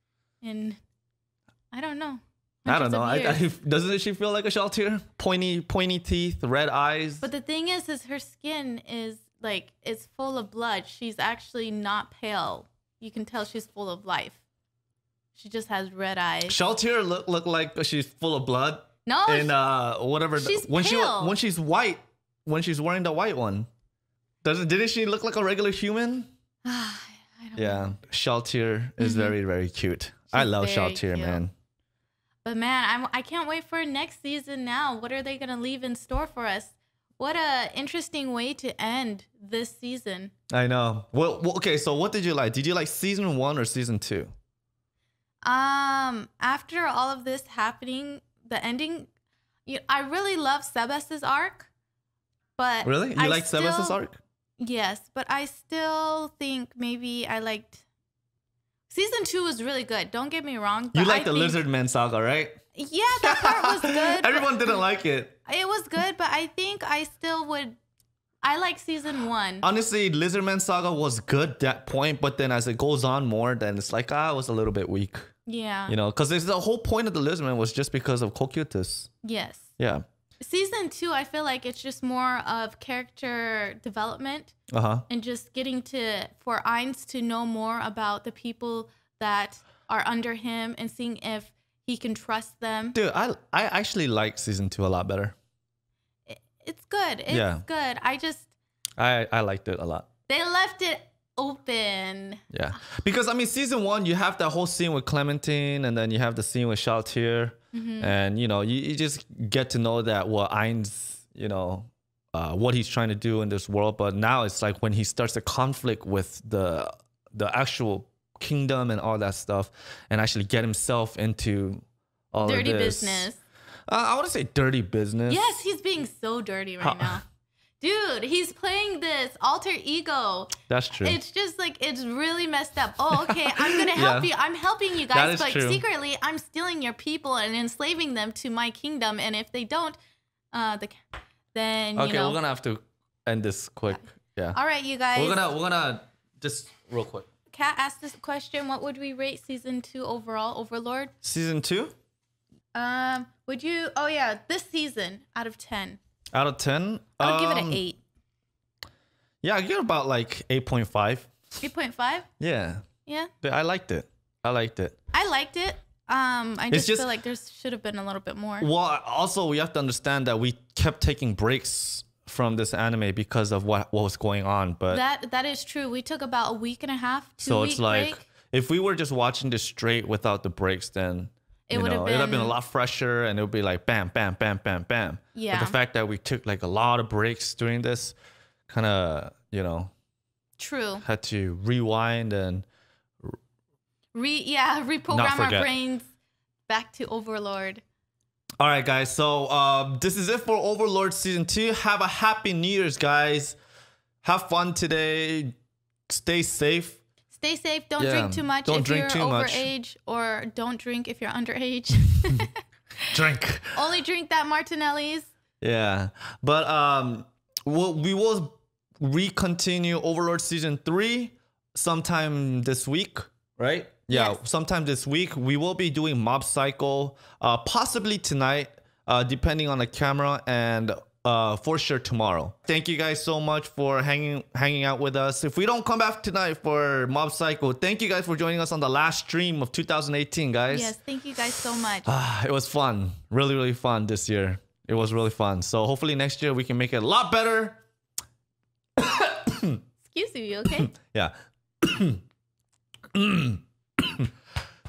And I don't know." I don't know. I, I, doesn't she feel like a Shalltear? Pointy, pointy teeth, red eyes. But the thing is, is her skin is like it's full of blood. She's actually not pale. You can tell she's full of life. She just has red eyes. Shalltear look look like she's full of blood. No, and uh, whatever. She's when she when she's white, when she's wearing the white one, doesn't didn't she look like a regular human? I don't Yeah, know. Shalltear is very very cute. I love cute. man. But man, I'm, I can't wait for next season now. What are they going to leave in store for us? What a interesting way to end this season. I know. Well, well, okay. So what did you like? Did you like season one or season two? Um, after all of this happening, the ending, you, I really love Sebas's arc, but Really? You I liked Sebas's arc? Yes, but I still think maybe I liked season two was really good. Don't get me wrong. You like the think- Lizard Man saga, right? Yeah, that part was good. Everyone didn't like it. It was good, but I think I still would. I like season one. Honestly, Lizardman Saga was good that point, but then as it goes on more, then it's like ah, it was a little bit weak, yeah. you know, because the whole point of the Lizardman was just because of Cocytus. Yes. Yeah. Season two, I feel like it's just more of character development Uh huh. and just getting to for Ainz to know more about the people that are under him and seeing if he can trust them. Dude, I I actually like season two a lot better. It- It's good. It's Yeah. good. I just I I liked it a lot. they left it open. Yeah, because I mean, season one you have that whole scene with Clementine, and then you have the scene with Shalltear. And you know you, you just get to know that what Ain's you know uh, what he's trying to do in this world. But now it's like when he starts a conflict with the the actual kingdom and all that stuff, and actually get himself into all Dirty of this. business. Uh, I want to say dirty business. Yes, he's being so dirty right How- now. Dude, he's playing this alter ego. that's true. It's just like it's really messed up. Oh, okay, I'm gonna help Yeah. you. I'm helping you guys, but true. secretly I'm stealing your people and enslaving them to my kingdom. And if they don't, uh, the then okay, you know. we're gonna have to end this quick. Yeah, All right, you guys. we're gonna we're gonna just real quick. Kat asked this question: What would we rate season two overall? Overlord. Season two Um, would you? Oh yeah, this season out of ten, out of ten. I would give it um, an eight. Yeah, I give it about like eight point five. Eight point five. Yeah, Yeah, But I liked it. I liked it. I liked it. Um, I just, just- feel like there should have been a little bit more. Well, also we have to understand that we kept taking breaks from this anime because of what what was going on. But That that is true. We took about a week and a half, so it's like break. if we were just watching this straight without the breaks, then It would have know, been a lot fresher, and it would be like bam, bam, bam, bam, bam. But Yeah. the fact that we took like a lot of breaks during this, kind of you know True. had to rewind and Re yeah, reprogram our brains back to Overlord. All right, guys. So um, this is it for Overlord season two. Have a happy New Year's, guys. Have fun today. Stay safe. Stay safe. Don't Yeah, drink too much don't if drink you're overage, or don't drink if you're underage. Drink. Only drink that Martinelli's. Yeah, but um, we'll, we will recontinue Overlord season three sometime this week, right? Yeah, Yes. sometime this week we will be doing Mob Psycho, uh, possibly tonight, uh, depending on the camera, and uh, for sure tomorrow. Thank you guys so much for hanging hanging out with us. If we don't come back tonight for Mob Psycho, thank you guys for joining us on the last stream of 2018, guys. Yes, thank you guys so much. Ah, it was fun. Really, really fun this year. It was really fun. So hopefully next year we can make it a lot better. Excuse me, you okay? Yeah.